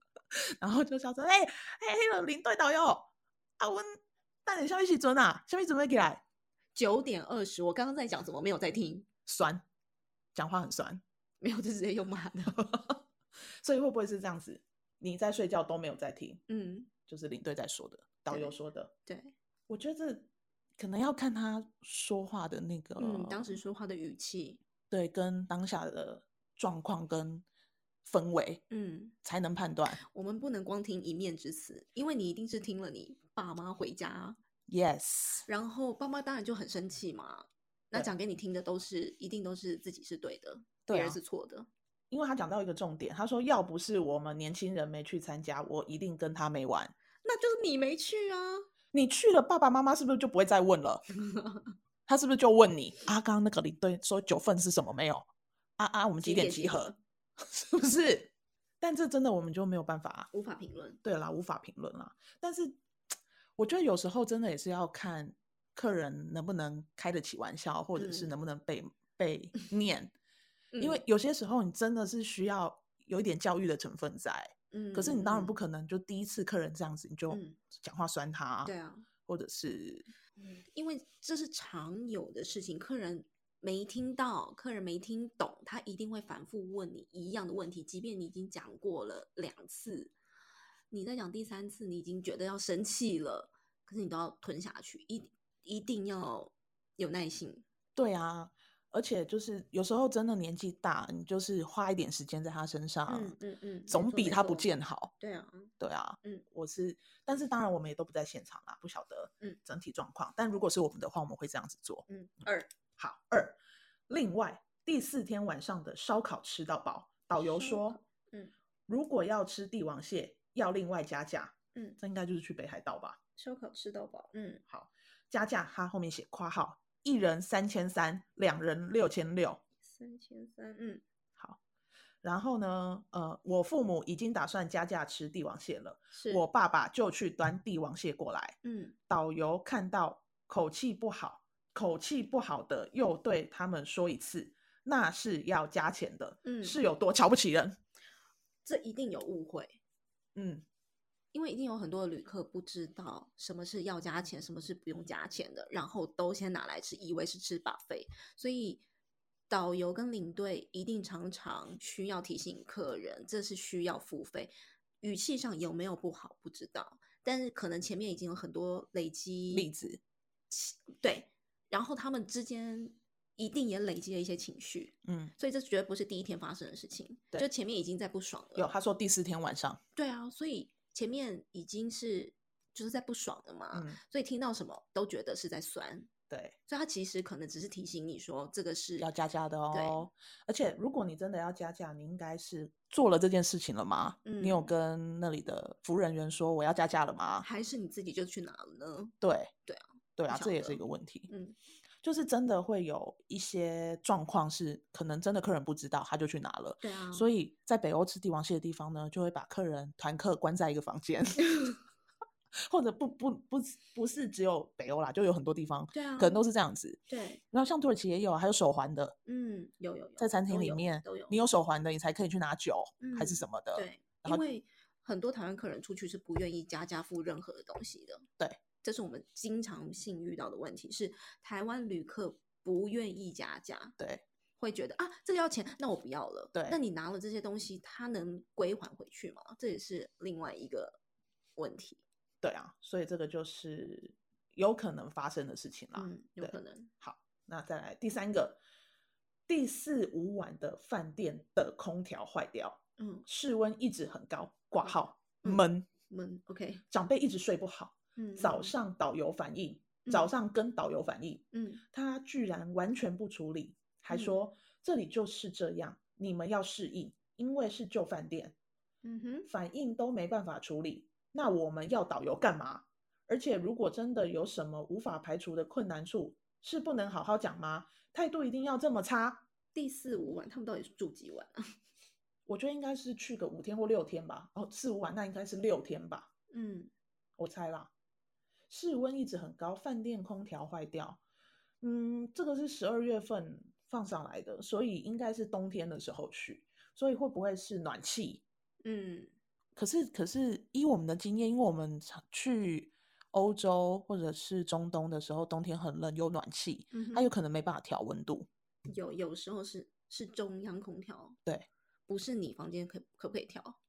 然后就笑说，哎、欸、哎，那个林队导游，啊，阮等一下一起准啊，下面准备起来， 九点二十，我刚刚在讲怎么没有在听，酸，讲话很酸， 没有就直接用骂的，所以会不会是这样子？你在睡觉都没有在听，嗯，就是领队在说的，导游对说的。对，我觉得可能要看他说话的那个，嗯，当时说话的语气，对跟当下的状况跟氛围嗯，才能判断。我们不能光听一面之词，因为你一定是听了你爸妈回家， Yes，然后爸妈当然就很生气嘛。那对讲给你听的都是一定都是自己是对的，对别啊人是错的。因为他讲到一个重点，他说要不是我们年轻人没去参加，我一定跟他没完。那就是你没去啊，你去了，爸爸妈妈是不是就不会再问 了？他是不是就问你啊？刚刚那个领队说九份是什么没有？啊啊，我们几几点点集集合 合？是不是？但这真的我们就没有办法、啊。无法评论。对啦，无法评论啦。但是我觉得有时候真的也是要看客人能不能开得起玩笑，或者是嗯能不能被、被念，因为 嗯，有些时候你真的是需要有一点教育的成分在。嗯可是你当然嗯不可能就第一次客人这样子你就嗯讲话酸他，对啊，或者是因为这是常有的事情，客人没听到，客人没听懂，他一定会反复问你一样的问题，即便你已经讲过了两次，你再讲第三次，你已经觉得要生气了，可是你都要吞下去，一一定要有耐心。对啊。而且就是有时候真的年纪大，你就是花一点时间在他身上，嗯嗯嗯，没啊总错比没他不错见好。对啊，对啊，嗯，我是，但是当然我们也都不在现场啦，不晓得，嗯，整体状况。但如果是我们的话，我们会这样子做。嗯，二好，二，另外第四天晚上的烧烤吃到饱，导游烧说烤，嗯，如果要吃帝王蟹，要另外加价。嗯，这应该就是去北海道吧？烧烤吃到饱，嗯，加价，他后面写括号，一人三千三，两人六千六。三千三，嗯然后呢，呃，我父母已经打算加价吃帝王蟹了，是我爸爸就去端帝王蟹过来。嗯导游看到口气不好，口气不好的又对他们说一次，那是要加钱的，嗯，是有多瞧不起人？这一定有误会。嗯，因为一定有很多的旅客不知道什么是要加钱，什么是不用加钱的，然后都先拿来吃，以为是吃 buffet，所以导游跟领队一定常常需要提醒客人，这是需要付费。语气上有没有不好不知道，但是可能前面已经有很多累积例子，对，然后他们之间一定也累积了一些情绪，嗯，所以这绝对不是第一天发生的事情，对就前面已经在不爽了。有他说第四天晚上，对啊，所以前面已经是就是在不爽了嘛，嗯，所以听到什么都觉得是在酸，对，所以他其实可能只是提醒你说这个是要加价的哦。而且如果你真的要加价，你应该是做了这件事情了吗？你有嗯跟那里的服务人员说我要加价了吗？还是你自己就去拿了呢？对，对啊，对不啊，晓这也是得一个问题。嗯，就是真的会有一些状况是，可能真的客人不知道，他就去拿了。对啊，所以以在北欧吃帝王蟹的地方呢，就会把客人团客关在一个房间， 或者不不不是不是只有北欧啦，就有很多地方对啊，可能都是这样子。对，然后像土耳其也有啊，还有手环的，嗯，有有有，在餐都厅里有面都有，你有手环的，你才可以去拿酒、还是嗯什么的。对，然因后为很多台湾客人出去是不愿意加价付任何的东西的，对，这是我们经常性遇到的问题，是台湾旅客不愿意加价，对会觉得啊，这个要钱，那我不要了。对那你拿了这些东西，他能归还回去吗？这也是另外一个问题。对啊，所以这个就是有可能发生的事情啦。嗯，有对可能。好，那再来第三个，第四五晚的饭店的空调坏掉，嗯，室温一直很高，挂嗯号嗯闷。闷。OK。 长辈一直睡不好，嗯，早嗯，上导游反映，早嗯上跟导游反映，嗯，他居然完全不处理，还嗯说、这里就是这样，你们要适应，因为是旧饭店。嗯哼，反应都没办法处理，那我们要导游干嘛？而且如果真的有什么无法排除的困难处，是不能好好讲吗？态度一定要这么差？第四五晚他们到底是住几晚啊？我觉得应该是去个五天或六天吧。哦，四五晚那应该是六天吧，嗯，我猜啦。室温一直很高，饭店空调坏掉。嗯，这个是十二月份放上来的，所以应该是冬天的时候去。所以会不会是暖气？嗯，可是，可是依我们的经验，因为我们常去欧洲或者是中东的时候，冬天很冷，有暖气，嗯它有哼可能没办法调温度。有有时候是是中央空调，对，不是你房间可可不可以调？